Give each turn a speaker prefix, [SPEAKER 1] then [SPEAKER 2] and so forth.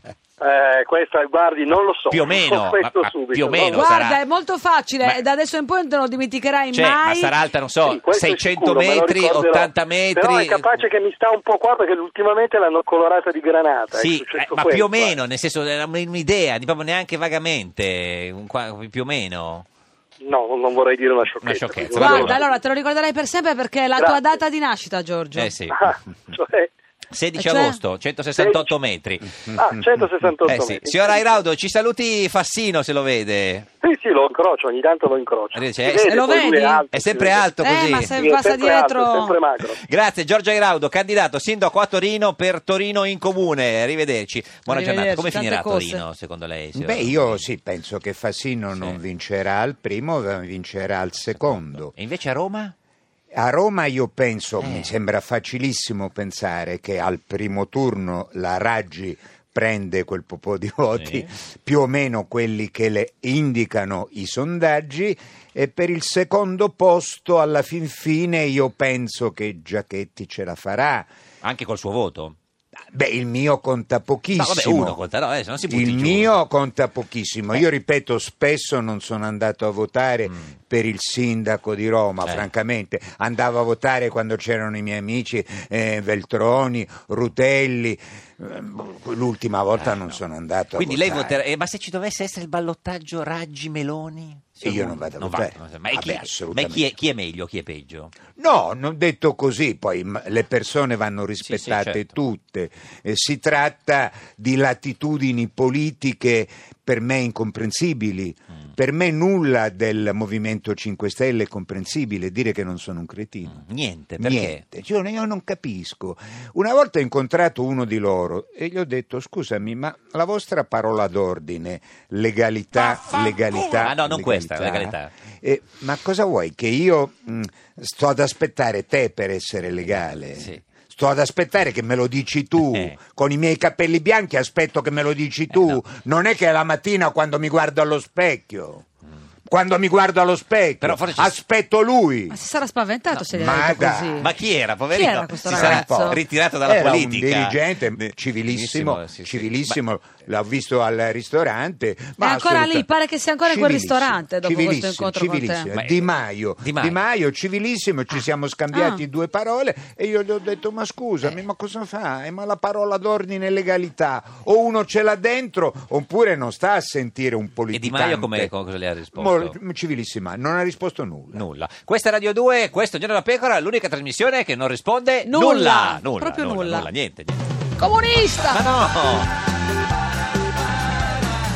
[SPEAKER 1] Eh, questa, guardi, non lo so.
[SPEAKER 2] Più o meno,
[SPEAKER 1] Confesso
[SPEAKER 2] ma- ma
[SPEAKER 1] subito,
[SPEAKER 2] più o
[SPEAKER 1] no?
[SPEAKER 2] meno.
[SPEAKER 3] Guarda,
[SPEAKER 2] sarà-
[SPEAKER 3] è molto facile,
[SPEAKER 2] Ma-
[SPEAKER 3] e da adesso in poi non lo dimenticherai
[SPEAKER 2] Cioè,
[SPEAKER 3] mai.
[SPEAKER 2] ma sarà alta, non so,
[SPEAKER 1] Sì, questo è
[SPEAKER 2] 600
[SPEAKER 1] sicuro, me lo
[SPEAKER 2] metri,
[SPEAKER 1] ricorderò.
[SPEAKER 2] 80 metri.
[SPEAKER 1] Però è capace che mi sta un po' qua perché ultimamente l'hanno colorata di granata. è
[SPEAKER 2] Sì,
[SPEAKER 1] successo
[SPEAKER 2] eh, ma
[SPEAKER 1] questo,
[SPEAKER 2] più o
[SPEAKER 1] eh.
[SPEAKER 2] meno, nel senso, era un- un'idea, di proprio neanche vagamente, un qua- più o meno.
[SPEAKER 1] No, non vorrei dire una sciocchezza.
[SPEAKER 2] Una sciocchezza,
[SPEAKER 1] quindi
[SPEAKER 2] va
[SPEAKER 1] non
[SPEAKER 2] bene.
[SPEAKER 3] Guarda,
[SPEAKER 1] devo-
[SPEAKER 3] allora te lo ricorderai per sempre perché è la
[SPEAKER 1] Grazie.
[SPEAKER 3] tua data di nascita, Giorgio.
[SPEAKER 2] Eh sì.
[SPEAKER 1] Ah, cioè,
[SPEAKER 2] 16
[SPEAKER 3] E cioè?
[SPEAKER 2] agosto, 168 metri.
[SPEAKER 1] ah, 168
[SPEAKER 2] Eh sì.
[SPEAKER 1] metri.
[SPEAKER 2] Signora Airaudo, ci saluti Fassino se lo vede.
[SPEAKER 1] Sì, sì, lo incrocio, ogni tanto lo incrocio.
[SPEAKER 2] Arrivederci,
[SPEAKER 1] Si
[SPEAKER 2] eh,
[SPEAKER 1] vede,
[SPEAKER 3] lo
[SPEAKER 1] poi lui
[SPEAKER 3] vedi?
[SPEAKER 1] alto,
[SPEAKER 2] È
[SPEAKER 1] si
[SPEAKER 2] sempre
[SPEAKER 1] vede.
[SPEAKER 2] alto
[SPEAKER 3] Eh,
[SPEAKER 2] così.
[SPEAKER 3] ma se
[SPEAKER 1] Sì, è
[SPEAKER 3] passa
[SPEAKER 1] sempre
[SPEAKER 3] dietro...
[SPEAKER 1] alto, è sempre magro.
[SPEAKER 2] Grazie Giorgio Airaudo, candidato sindaco a Torino per Torino in comune. Arrivederci. Buona giornata.
[SPEAKER 3] Arrivederci,
[SPEAKER 2] Come
[SPEAKER 3] tante
[SPEAKER 2] finirà
[SPEAKER 3] cose.
[SPEAKER 2] Torino secondo lei? signora?
[SPEAKER 4] Beh, io sì, penso che Fassino
[SPEAKER 2] Sì.
[SPEAKER 4] non vincerà al primo, ma vincerà al secondo.
[SPEAKER 2] E invece a Roma?
[SPEAKER 4] A Roma io penso,
[SPEAKER 2] Eh.
[SPEAKER 4] mi sembra facilissimo pensare che al primo turno la Raggi prende quel po' di voti, più o meno quelli che le indicano i sondaggi, e per il secondo posto alla fin fine io penso che Giachetti ce la farà.
[SPEAKER 2] Anche col suo voto?
[SPEAKER 4] Beh, il mio conta pochissimo.
[SPEAKER 2] No, vabbè, uno conta, no, adesso non si butti
[SPEAKER 4] il
[SPEAKER 2] giù. Eh.
[SPEAKER 4] mio conta pochissimo. Io ripeto, spesso non sono andato a votare
[SPEAKER 2] Mm.
[SPEAKER 4] per il sindaco di Roma,
[SPEAKER 2] Eh.
[SPEAKER 4] francamente. Andavo a votare quando c'erano i miei amici eh, Veltroni, Rutelli. Eh, L'ultima volta non sono andato
[SPEAKER 2] Eh, Quindi
[SPEAKER 4] a
[SPEAKER 2] lei
[SPEAKER 4] votare.
[SPEAKER 2] voterà. eh, ma se ci dovesse essere il ballottaggio Raggi Meloni?
[SPEAKER 4] E io non vado a votare.
[SPEAKER 2] ma, e chi,
[SPEAKER 4] Vabbè, assolutamente.
[SPEAKER 2] ma chi è, chi è meglio, chi è peggio?
[SPEAKER 4] No, non detto così, poi m- le persone vanno
[SPEAKER 2] sì,
[SPEAKER 4] rispettate
[SPEAKER 2] certo.
[SPEAKER 4] tutte. Eh, si tratta di latitudini politiche per me incomprensibili.
[SPEAKER 2] Mm.
[SPEAKER 4] Per me nulla del Movimento 5 Stelle è comprensibile, dire che non sono un cretino.
[SPEAKER 2] Mm, Niente, perché?
[SPEAKER 4] Niente, cioè, io non capisco. Una volta ho incontrato uno di loro e gli ho detto: Scusami, ma la vostra parola d'ordine, legalità, legalità.
[SPEAKER 2] Ah, no, non questa, legalità.
[SPEAKER 4] eh, ma cosa vuoi? Che io mh, sto ad aspettare te per essere legale?
[SPEAKER 2] Sì.
[SPEAKER 4] Sto ad aspettare che me lo dici tu,
[SPEAKER 2] Eh.
[SPEAKER 4] con i miei capelli bianchi aspetto che me lo dici tu,
[SPEAKER 2] no.
[SPEAKER 4] non è che è la mattina quando mi guardo allo specchio, quando mi guardo allo specchio,
[SPEAKER 2] Però forse ci-
[SPEAKER 4] aspetto lui.
[SPEAKER 3] Ma si sarà spaventato se gli
[SPEAKER 4] Ma
[SPEAKER 3] hai detto
[SPEAKER 4] dai.
[SPEAKER 3] così.
[SPEAKER 2] Ma chi era, poverino?
[SPEAKER 3] Chi era questo
[SPEAKER 2] si
[SPEAKER 3] ragazzo?
[SPEAKER 2] sarà ritirato dalla
[SPEAKER 4] Era
[SPEAKER 2] politica.
[SPEAKER 4] un dirigente
[SPEAKER 2] Eh,
[SPEAKER 4] civilissimo,
[SPEAKER 2] sì, sì.
[SPEAKER 4] civilissimo, l'ho visto al ristorante. Ma
[SPEAKER 3] È ancora
[SPEAKER 4] assoluta-
[SPEAKER 3] lì, pare che sia ancora in quel
[SPEAKER 4] civilissimo,
[SPEAKER 3] ristorante dopo questo
[SPEAKER 4] civilissimo,
[SPEAKER 3] incontro con te.
[SPEAKER 4] civilissimo.
[SPEAKER 2] Ma-
[SPEAKER 4] Di, Maio,
[SPEAKER 2] Di
[SPEAKER 4] Di
[SPEAKER 2] Maio.
[SPEAKER 4] Maio, civilissimo, ci siamo scambiati
[SPEAKER 3] Ah. Eh.
[SPEAKER 4] due parole e io gli ho detto ma scusami, ma cosa fai? Ma la parola d'ordine e legalità, o uno ce l'ha dentro oppure non sta a sentire un
[SPEAKER 2] Ma- E Di
[SPEAKER 4] politicante.
[SPEAKER 2] Maio come, come- cosa le ha risposto?
[SPEAKER 4] Mo- civilissima, non ha risposto nulla.
[SPEAKER 2] Nulla. Questa è Radio 2, questo è Giorno da Pecora, l'unica trasmissione che non risponde
[SPEAKER 3] Nulla.
[SPEAKER 2] nulla. Nulla,
[SPEAKER 3] Proprio nulla.
[SPEAKER 2] niente, niente.
[SPEAKER 3] Comunista!
[SPEAKER 2] Ma no!